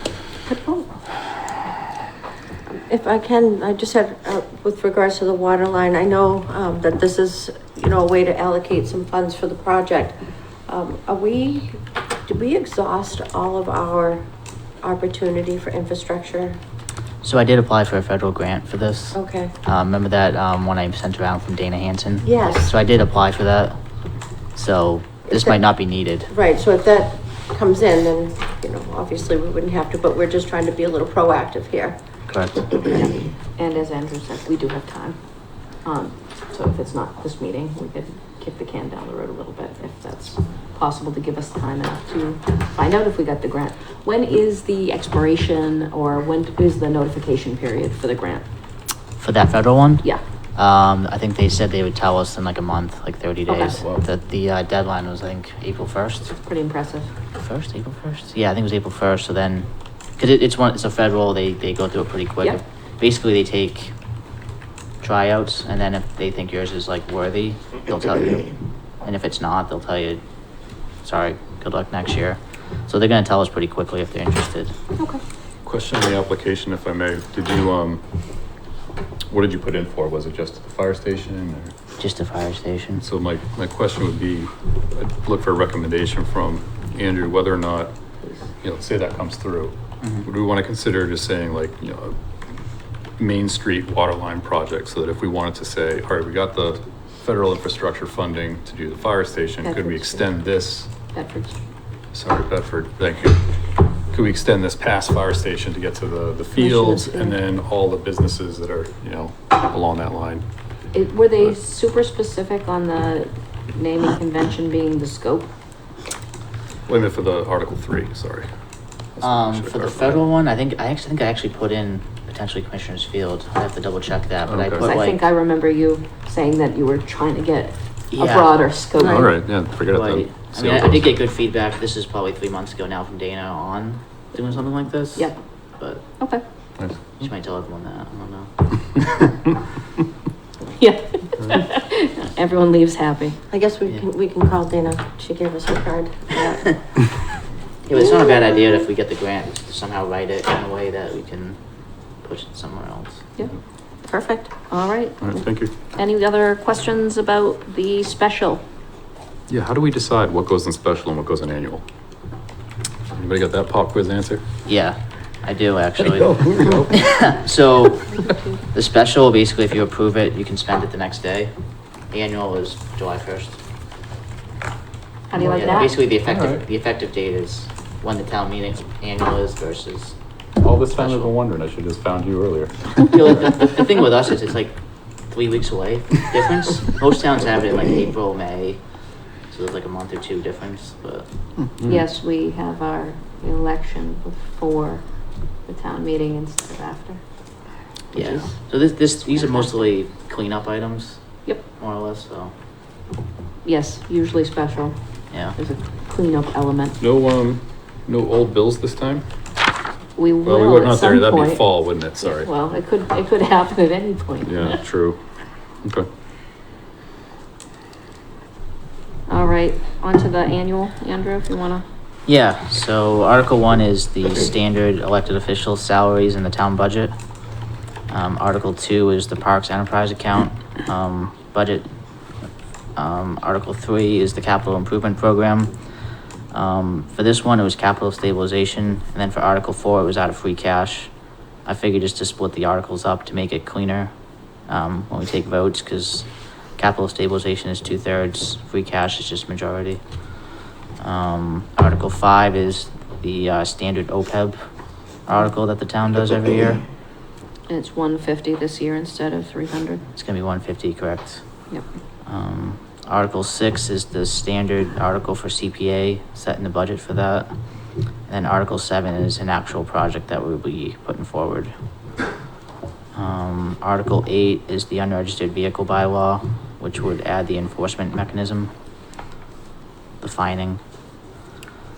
oh. If I can, I just had, uh, with regards to the water line, I know, um, that this is, you know, a way to allocate some funds for the project. Um, are we, did we exhaust all of our opportunity for infrastructure? So I did apply for a federal grant for this. Okay. Uh, remember that um, one I sent around from Dana Hanson? Yes. So I did apply for that. So this Is that- might not be needed. Right, so if that comes in, then, you know, obviously we wouldn't have to, but we're just trying to be a little proactive here. Correct. And as Andrew said, we do have time. Um, so if it's not this meeting, we could kick the can down the road a little bit if that's possible to give us time enough to find out if we got the grant. When is the expiration or when is the notification period for the grant? For that federal one? Yeah. Um, I think they said they would tell us in like a month, like 30 Okay. days. Wow. That the uh, deadline was, I think, April 1st. It's pretty impressive. First, April 1st? Yeah, I think it was April 1st. So then, because it, it's one, it's a federal, they, they go through it pretty quick. Yep. Basically, they take tryouts, and then if they think yours is like worthy, they'll tell you. And if it's not, they'll tell you, sorry, good luck next year. So they're going to tell us pretty quickly if they're interested. Okay. Question on the application, if I may. Did you, um, what did you put in for? Was it just the fire station or? Just a fire station. So my, my question would be, I'd look for a recommendation from Andrew, whether or not, you know, say that comes through. Mhm. Would we want to consider just saying like, you know, Main Street water line project, so that if we wanted to say, all right, we got the federal infrastructure funding to do the fire station, could we Bedford Street. extend this? Bedford. Sorry, Bedford, thank you. Could we extend this past fire station to get to the, the fields and then all the businesses that are, you know, along that line? It, were they super specific on the naming convention being the scope? Wait a minute for the Article Three, sorry. Um, Should have for the clarified. federal one, I think, I actually think I actually put in potentially Commissioner's Field. I have to double check that, but I Okay. put 'Cause I think I like, remember you saying that you were trying to get a Yeah. broader scope. All right, yeah, forget it Right. then. I See mean, how I it I did goes. get good feedback. This is probably three months ago now from Dana on doing something like this. Yep. But Okay. Nice. she might tell everyone that. I don't know. Yeah. Everyone leaves happy. I guess we Yeah. can, we can call Dana, she gave us her card. Yeah. Yeah, but it's not a bad idea if we get the grant to somehow write it in a way that we can push it somewhere else. Yeah. Perfect. All right. All right, thank you. Any other questions about the special? Yeah, how do we decide what goes in special and what goes in annual? Anybody got that pop quiz answer? Yeah, I do actually. we go. So the special, basically, if you approve it, you can spend it the next day. Annual is July first. How do you like Yeah, that? Basically, the Alright. effective, the effective date is when the town meeting annual is versus All this time I've been wondering, I should have just found you earlier. feel like the, the thing with us is it's like three weeks away difference. Most towns have it in like April, May, so there's like a month or two difference. But Hmm. Mm-hmm. Yes, we have our election before the town meeting instead of after. which yeah, is- so this this these are mostly cleanup items, Yep, more or less. So yes, usually special. yeah, There's a cleanup element. No, um, no old bills this time? We Well, we will were at not there, some that'd be point. fall, wouldn't it? Sorry. Well, it could, it could happen at any point. Yeah, true. Okay. All right, on to the annual, Andrew, if you wanna. yeah. So Article One is the standard elected official salaries in the town budget. Um, Article Two is the Parks Enterprise Account um, budget. Um, Article Three is the Capital Improvement Program. Um, for this one, it was capital stabilization, and then for Article Four, it was out of free cash. I figured just to split the articles up to make it cleaner, um, when we take votes, cause capital stabilization is two-thirds, free cash is just majority. Um, Article Five is the, uh, standard OPEB article that the town does every year. And it's one fifty this year instead of three hundred. It's gonna be one fifty, correct? Yep. Um, Article six is the standard article for CPA, setting the budget for that. And then Article seven is an actual project that we'll be putting forward. Um, Article eight is the unregistered vehicle bylaw, which would add the enforcement mechanism, the fining.